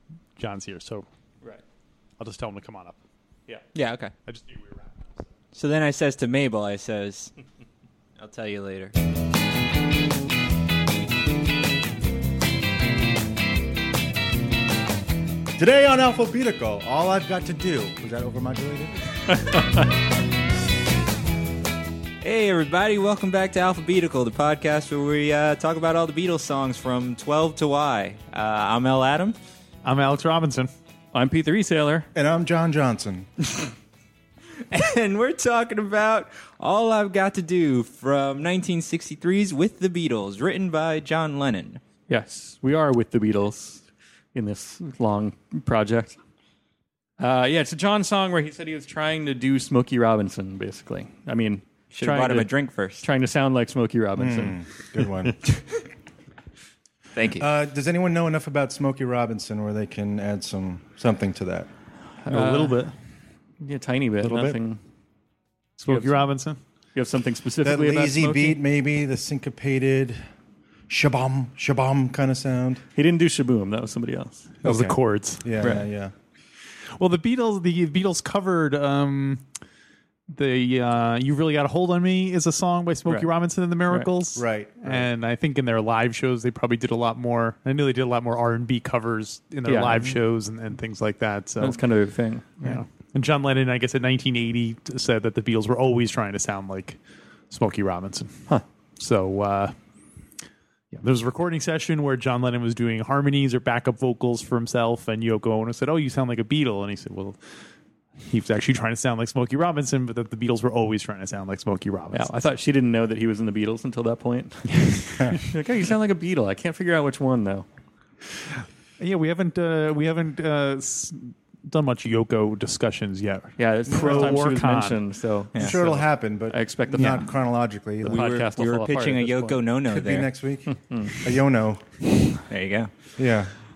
John's here, so Right. I'll just tell him to come on up. Yeah. Yeah, okay. I just knew we were wrapping up. so. So then I says to Mabel, I says, I'll tell you later. Today on Alphabetical, all I've got to do was that overmodulated. Hey, everybody, welcome back to Alphabetical, the podcast where we uh, talk about all the Beatles songs from 12 to Y. Uh, I'm El Adam. I'm Alex Robinson. I'm Pete the Reseller. And I'm John Johnson. and we're talking about All I've Got to Do from 1963's With the Beatles, written by John Lennon. Yes, we are with the Beatles in this long project. Uh, yeah, it's a John song where he said he was trying to do Smokey Robinson, basically. I mean, Should have trying bought him to- Mm. a drink first. Trying to sound like Smokey Robinson. Good one. Thank you. Uh, does anyone know enough about Smokey Robinson where they can add some something to that? a little bit. Yeah, tiny bit. Little bit. Nothing. Smokey Robinson. You have something That specifically about lazy Smokey? beat, maybe the syncopated shabam shabam kind of sound. He didn't do Shaboom. That was somebody else. That was the Okay. chords. Yeah, Right. yeah, yeah. Well, the Beatles, the Beatles covered um, the uh, "You Really Got a Hold on Me" is a song by Smokey Right. Robinson and the Miracles, Right, right. And I think in their live shows, they probably did a lot more. I know they did a lot more R and B covers in their Yeah. live shows and, and things like that. So, That's kind of a thing. you know. and John Lennon, I guess, in 1980, said that the Beatles were always trying to sound like Smokey Robinson. Huh. So uh, yeah, there was a recording session where John Lennon was doing harmonies or backup vocals for himself, and Yoko Ono said, "Oh, you sound like a Beatle," and he said, "Well." He was actually trying to sound like Smokey Robinson, but that the Beatles were always trying to sound like Smokey Yeah, Robinson. I thought she didn't know that he was in the Beatles until that point. like, oh, you sound like a Beatle. I can't figure out which one though. Yeah, we haven't uh, we haven't uh, s- done much Yoko discussions yet. Yeah, it's the Pro first time she or was con? mentioned. So I'm sure it'll happen, but I expect the- not Yeah. chronologically. Either. The we were, podcast will we were fall apart pitching at a this Yoko point. no no Maybe there. next week. a Yono. There you go. Yeah.